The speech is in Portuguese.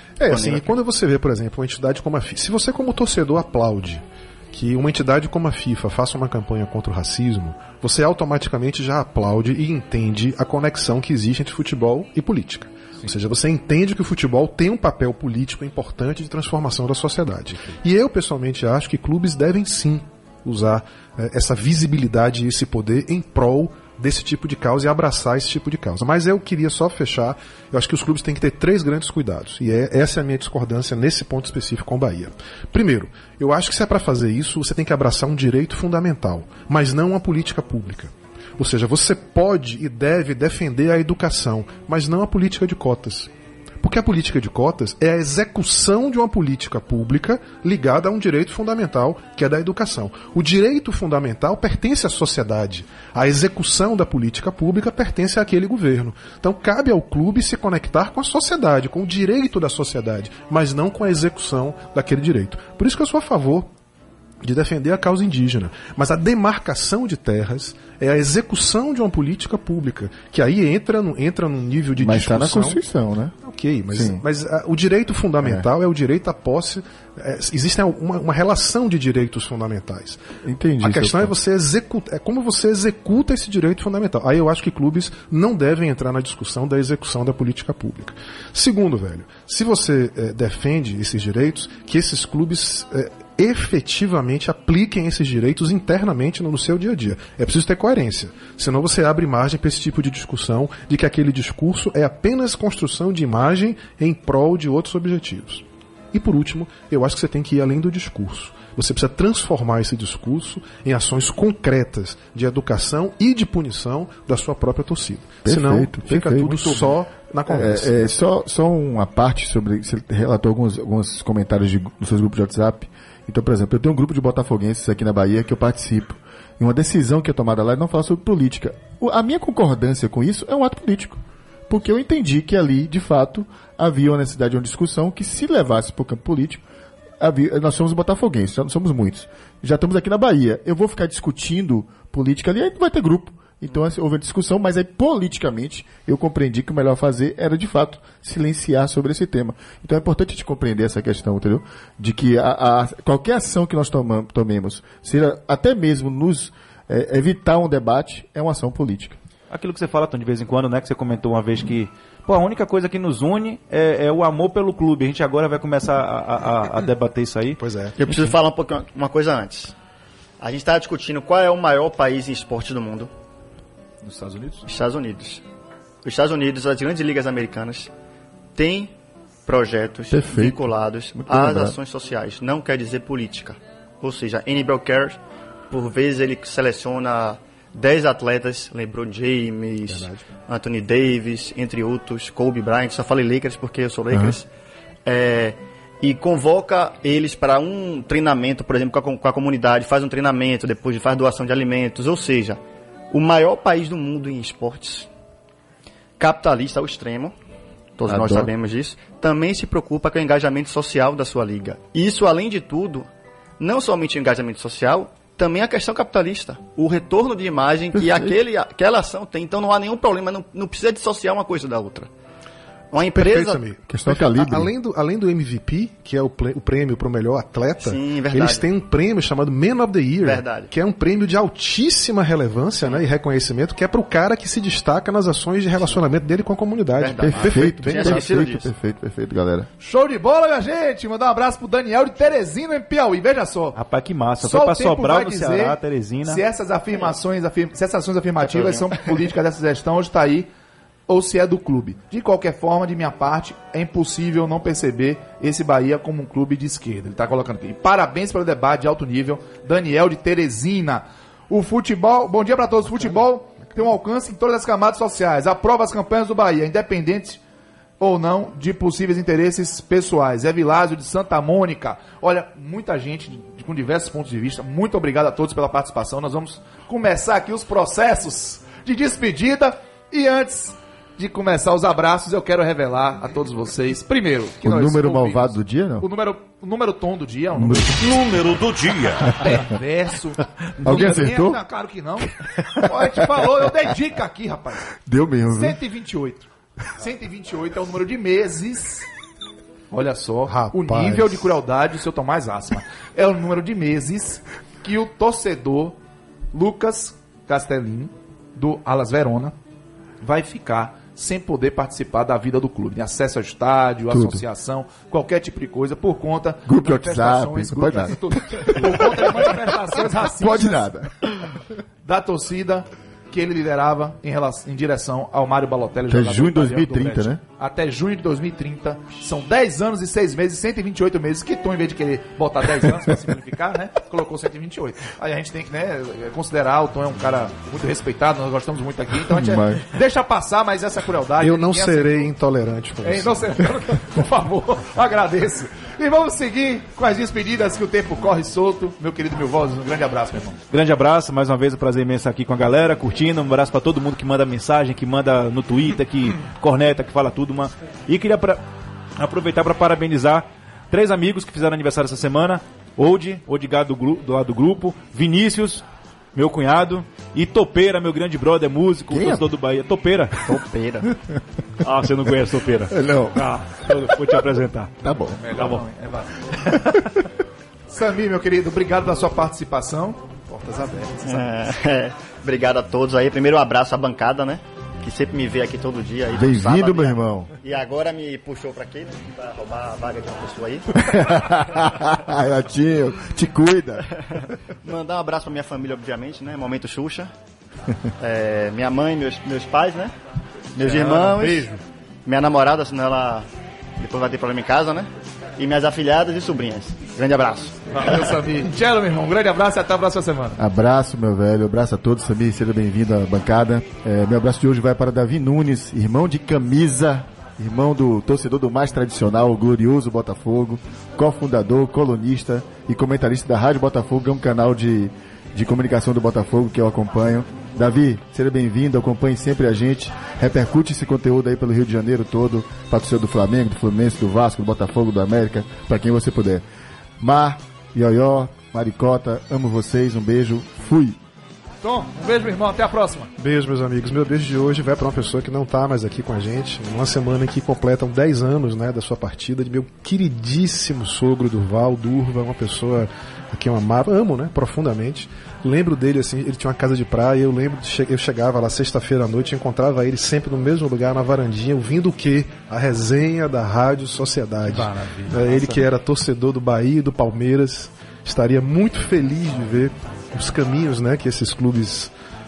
É, assim, quando você vê, por exemplo, uma entidade como a FIFA, se você como torcedor aplaude que uma entidade como a FIFA faça uma campanha contra o racismo, você automaticamente já aplaude e entende a conexão que existe entre futebol e política. Ou seja, você entende que o futebol tem um papel político importante de transformação da sociedade. E eu, pessoalmente, acho que clubes devem sim usar eh, essa visibilidade e esse poder em prol desse tipo de causa e abraçar esse tipo de causa. Mas eu queria só fechar, eu acho que os clubes têm que ter três grandes cuidados, e é, essa é a minha discordância nesse ponto específico com o Bahia. Primeiro, eu acho que se é para fazer isso, você tem que abraçar um direito fundamental, mas não uma política pública. Ou seja, você pode e deve defender a educação, mas não a política de cotas. Porque a política de cotas é a execução de uma política pública ligada a um direito fundamental, que é da educação. O direito fundamental pertence à sociedade. A execução da política pública pertence àquele governo. Então cabe ao clube se conectar com a sociedade, com o direito da sociedade, mas não com a execução daquele direito. Por isso que eu sou a favor de defender a causa indígena. Mas a demarcação de terras é a execução de uma política pública, que aí entra, no, entra num nível de Mas está na discussão. Constituição, né? Ok, mas, Sim. mas ah, o direito fundamental é, o direito à posse. é, existe uma, uma relação de direitos fundamentais. Entendi. A questão é você executa, é como você executa esse direito fundamental. Aí eu acho que clubes não devem entrar na discussão da execução da política pública. Segundo, velho, se você eh, defende esses direitos, que esses clubes eh, efetivamente apliquem esses direitos internamente no, seu dia a dia. É preciso ter coerência. Senão você abre margem para esse tipo de discussão de que aquele discurso é apenas construção de imagem em prol de outros objetivos. E por último, eu acho que você tem que ir além do discurso. Você precisa transformar esse discurso em ações concretas de educação e de punição da sua própria torcida. Senão, Perfeito, fica perfeito. tudo só na conversa. É, é, só, só uma parte sobre. Você relatou alguns, alguns comentários de, nos seus grupos de WhatsApp. Então, por exemplo, eu tenho um grupo de botafoguenses aqui na Bahia que eu participo. E uma decisão que é tomada lá é não falar sobre política. A minha concordância com isso é um ato político. Porque eu entendi que ali, de fato, havia uma necessidade de uma discussão que, se levasse para o campo político, nós somos botafoguenses, somos muitos. Já estamos aqui na Bahia. Eu vou ficar discutindo política ali, aí não vai ter grupo. Então assim, houve a discussão, mas aí politicamente eu compreendi que o melhor fazer era de fato silenciar sobre esse tema. Então é importante a gente compreender essa questão, entendeu? De que a, a- qualquer ação que nós tomam- tomemos, seja até mesmo nos eh, evitar um debate, é uma ação política. Aquilo que você fala, Tom, de vez em quando, né? Que você comentou uma vez que. Pô, a única coisa que nos une é, é o amor pelo clube. A gente agora vai começar a, a- a- a debater isso aí. Pois é. Eu preciso falar um pouquinho, uma coisa antes. A gente está discutindo qual é o maior país em esporte do mundo. Nos Estados Unidos? Estados Unidos. Os Estados Unidos, as grandes ligas americanas, têm projetos Perfeito. vinculados Muito às lembrado. ações sociais. Não quer dizer política. Ou seja, NBL Cares, por vezes ele seleciona 10 atletas, LeBron James, Anthony Davis, entre outros, Kobe Bryant, só falei Lakers porque eu sou Lakers. É, e convoca eles para um treinamento, por exemplo, com a, com a comunidade, faz um treinamento, depois faz doação de alimentos, ou seja, o maior país do mundo em esportes, capitalista ao extremo, todos nós Adoro. sabemos disso, também se preocupa com o engajamento social da sua liga. Isso, além de tudo, não somente o engajamento social, também a questão capitalista. O retorno de imagem que aquele, aquela ação tem. Então não há nenhum problema, não, não precisa dissociar uma coisa da outra. Uma Perfeito, empresa. Samir. Questão Perfeito. calibre. A- Além do, além do MVP, que é o, prêmio para o melhor atleta, Sim, eles têm um prêmio chamado Man of the Year, Verdade. que é um prêmio de altíssima relevância né, e reconhecimento, que é para o cara que se destaca nas ações de relacionamento dele com a comunidade. Verdade. Perfeito, bem perfeito, perfeito, perfeito, galera. Show de bola, minha gente! Mandar um abraço pro Daniel de Teresina, em Piauí. Veja só. Rapaz, que massa. Só Foi pra vai no dizer Ceará, Teresina. Se essas afirmações, afirma- se essas ações afirmativas são políticas dessa gestão, hoje está aí, ou se é do clube. De qualquer forma, de minha parte, é impossível não perceber esse Bahia como um clube de esquerda. Ele está colocando aqui. Parabéns pelo debate de alto nível, Daniel de Teresina. O futebol, bom dia para todos. O futebol tem um alcance em todas as camadas sociais. Aprova as campanhas do Bahia, independente ou não de possíveis interesses pessoais. É Vilásio de Santa Mônica. Olha, muita gente com diversos pontos de vista. Muito obrigado a todos pela participação. Nós vamos começar aqui os processos de despedida. E antes de começar os abraços, eu quero revelar a todos vocês, primeiro, que O nós número ouvimos- malvado do dia, não? O número, o número tom do dia, é um número Número do dia. perverso. Alguém acertou? Não, claro que não. A gente falou, eu dei dica aqui, rapaz. Deu mesmo, viu? 128. 128 é o número de meses. Olha só, Rapaz. o nível de crueldade do seu Tomás Asma. É o número de meses que o torcedor Lucas Castellin, do Alas Verona, vai ficar sem poder participar da vida do clube. Tem acesso ao estádio, Tudo. associação, qualquer tipo de coisa, por conta Grupo de manifestações- WhatsApp, não pode grupo- tudo. Por conta de manifestações racistas Pode nada. da torcida que ele liderava em, relação, em direção ao Mário Balotelli. Até junho de italiano do 2030, Brest. né? Até junho de 2030. São 10 anos e 6 meses, 128 meses. Que Tom, em vez de querer botar 10 anos pra simplificar, né? Colocou 128. Aí a gente tem que né, considerar, o Tom é um cara muito respeitado, nós gostamos muito aqui. Então a gente Mas- deixa passar, mas essa crueldade... Eu não serei intolerante com isso. não sei, por favor, agradeço. E vamos seguir com as despedidas que o tempo corre solto. Meu querido Milvoz, um grande abraço, meu irmão. Grande abraço, mais uma vez, um prazer imenso aqui com a galera, curtindo. Um abraço pra todo mundo que manda mensagem, que manda no Twitter, que corneta, que fala tudo. Uma... E queria pra- aproveitar para parabenizar três amigos que fizeram aniversário essa semana: Old, Odgar do, do lado do grupo, Vinícius, meu cunhado, e Topeira, meu grande brother, músico, Quem é? torcedor do Bahia. Topeira. Topeira. Ah, você não conhece Topeira? Não, Ah, eu vou te apresentar. tá bom. Tá bom. Samir, meu querido, obrigado pela sua participação. Portas abertas. É, é. Obrigado a todos aí. Primeiro um abraço à bancada, né? Que sempre me vê aqui todo dia. Bem-vindo, meu e- irmão. E agora me puxou pra quê, né? Pra roubar a vaga de uma pessoa aí. Ratinho, te cuida. Mandar um abraço pra minha família, obviamente, né? Momento Xuxa. É, minha mãe, meus, meus pais, né? Meus irmãos. beijo. Minha namorada, senão ela depois vai ter problema em casa, né? E minhas afilhadas e sobrinhas. Grande abraço. Valeu, Samir. Tchelo, meu irmão. Um grande abraço e até a próxima semana. Abraço, meu velho. Abraço a todos. Samir, seja bem-vindo à bancada. É, meu abraço de hoje vai para Davi Nunes, irmão de camisa, irmão do torcedor do mais tradicional, o glorioso Botafogo, cofundador, colunista e comentarista da Rádio Botafogo, que é um canal de, de comunicação do Botafogo que eu acompanho. Davi, seja bem-vindo, acompanhe sempre a gente, repercute esse conteúdo aí pelo Rio de Janeiro todo, para o do Flamengo, do Fluminense, do Vasco, do Botafogo, do América, para quem você puder. Mar, Ioió, Maricota, amo vocês, um beijo, fui! Tom, um beijo, meu irmão. Até a próxima. Beijo, meus amigos. Meu beijo de hoje vai para uma pessoa que não tá mais aqui com a gente. Uma semana em que completam 10 anos né, da sua partida, de meu queridíssimo sogro Durval, Durva, uma pessoa a quem eu amava, amo, né, profundamente. Lembro dele assim, ele tinha uma casa de praia, eu lembro, de eu chegava lá sexta-feira à noite, encontrava ele sempre no mesmo lugar, na varandinha, ouvindo o quê? A resenha da Rádio Sociedade. Maravilha. É, ele que era torcedor do Bahia e do Palmeiras, estaria muito feliz de ver os caminhos né, que esses clubes